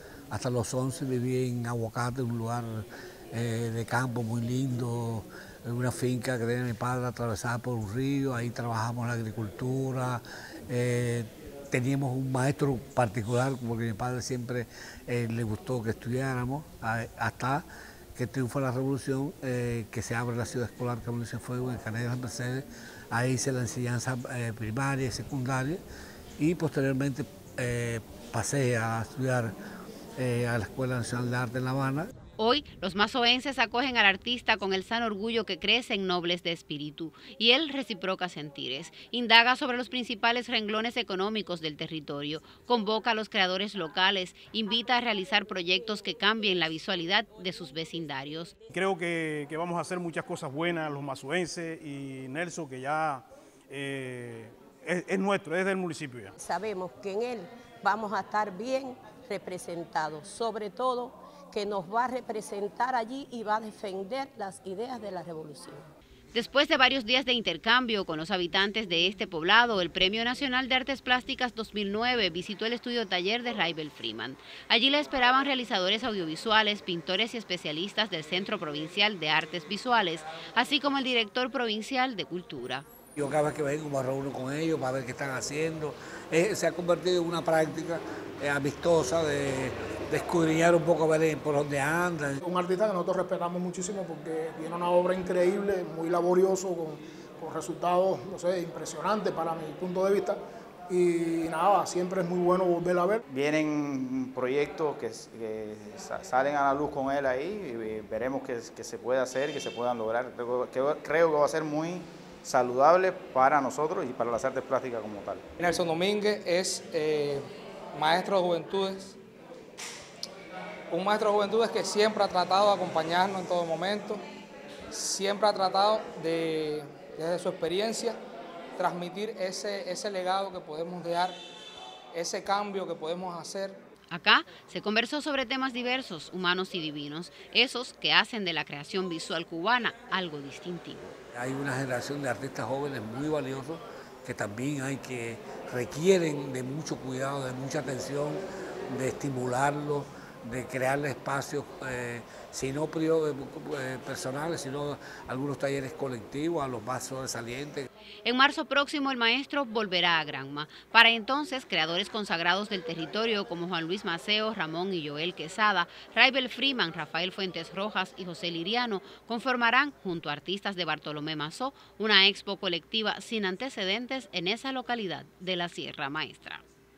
Hasta los 11 viví en Aguacate, un lugar eh, de campo muy lindo, en una finca que tenía mi padre atravesada por un río, ahí trabajamos la agricultura, eh, teníamos un maestro particular, porque mi padre siempre eh, le gustó que estudiáramos, hasta que triunfa la revolución, eh, que se abre la ciudad escolar Camilo Fuego en Canedas Mercedes, ahí hice la enseñanza eh, primaria y secundaria y posteriormente eh, pasé a estudiar a la Escuela Nacional de Arte en La Habana. Hoy los mazoenses acogen al artista con el sano orgullo que crece en nobles de espíritu y él reciproca sentires. Indaga sobre los principales renglones económicos del territorio, convoca a los creadores locales, invita a realizar proyectos que cambien la visualidad de sus vecindarios. Creo que, vamos a hacer muchas cosas buenas los mazoenses y Nelson que ya eh, es, es nuestro, es del municipio ya. Sabemos que en él vamos a estar bien representados, sobre todo que nos va a representar allí y va a defender las ideas de la revolución. Después de varios días de intercambio con los habitantes de este poblado, el Premio Nacional de Artes Plásticas 2009 visitó el estudio taller de Raibel Freeman. Allí le esperaban realizadores audiovisuales, pintores y especialistas del Centro Provincial de Artes Visuales, así como el director provincial de Cultura. Yo cada vez que vengo me reúno con ellos para ver qué están haciendo. se ha convertido en una práctica eh, amistosa de, escudriñar un poco a ver por dónde andan. Un artista que nosotros respetamos muchísimo porque tiene una obra increíble, muy laborioso, con, resultados, no sé, impresionantes para mi punto de vista. Y nada, siempre es muy bueno volver a ver. Vienen proyectos que, salen a la luz con él ahí y veremos que, se puede hacer, que se puedan lograr. Creo, creo que va a ser muy saludable para nosotros y para las artes plásticas como tal. Nelson Domínguez es eh, maestro de juventudes, un maestro de juventudes que siempre ha tratado de acompañarnos en todo momento, siempre ha tratado de, desde su experiencia, transmitir ese, ese legado que podemos dejar, ese cambio que podemos hacer Acá se conversó sobre temas diversos, humanos y divinos, esos que hacen de la creación visual cubana algo distintivo. Hay una generación de artistas jóvenes muy valiosos que también hay que requieren de mucho cuidado, de mucha atención, de estimularlos, de crearle espacios, eh, si no eh, personales, sino algunos talleres colectivos a los más sobresalientes. En marzo próximo el maestro volverá a Granma. Para entonces, creadores consagrados del territorio como Juan Luis Maceo, Ramón y Joel Quesada, Raibel Freeman, Rafael Fuentes Rojas y José Liriano conformarán, junto a artistas de Bartolomé Mazó, una expo colectiva sin antecedentes en esa localidad de la Sierra Maestra.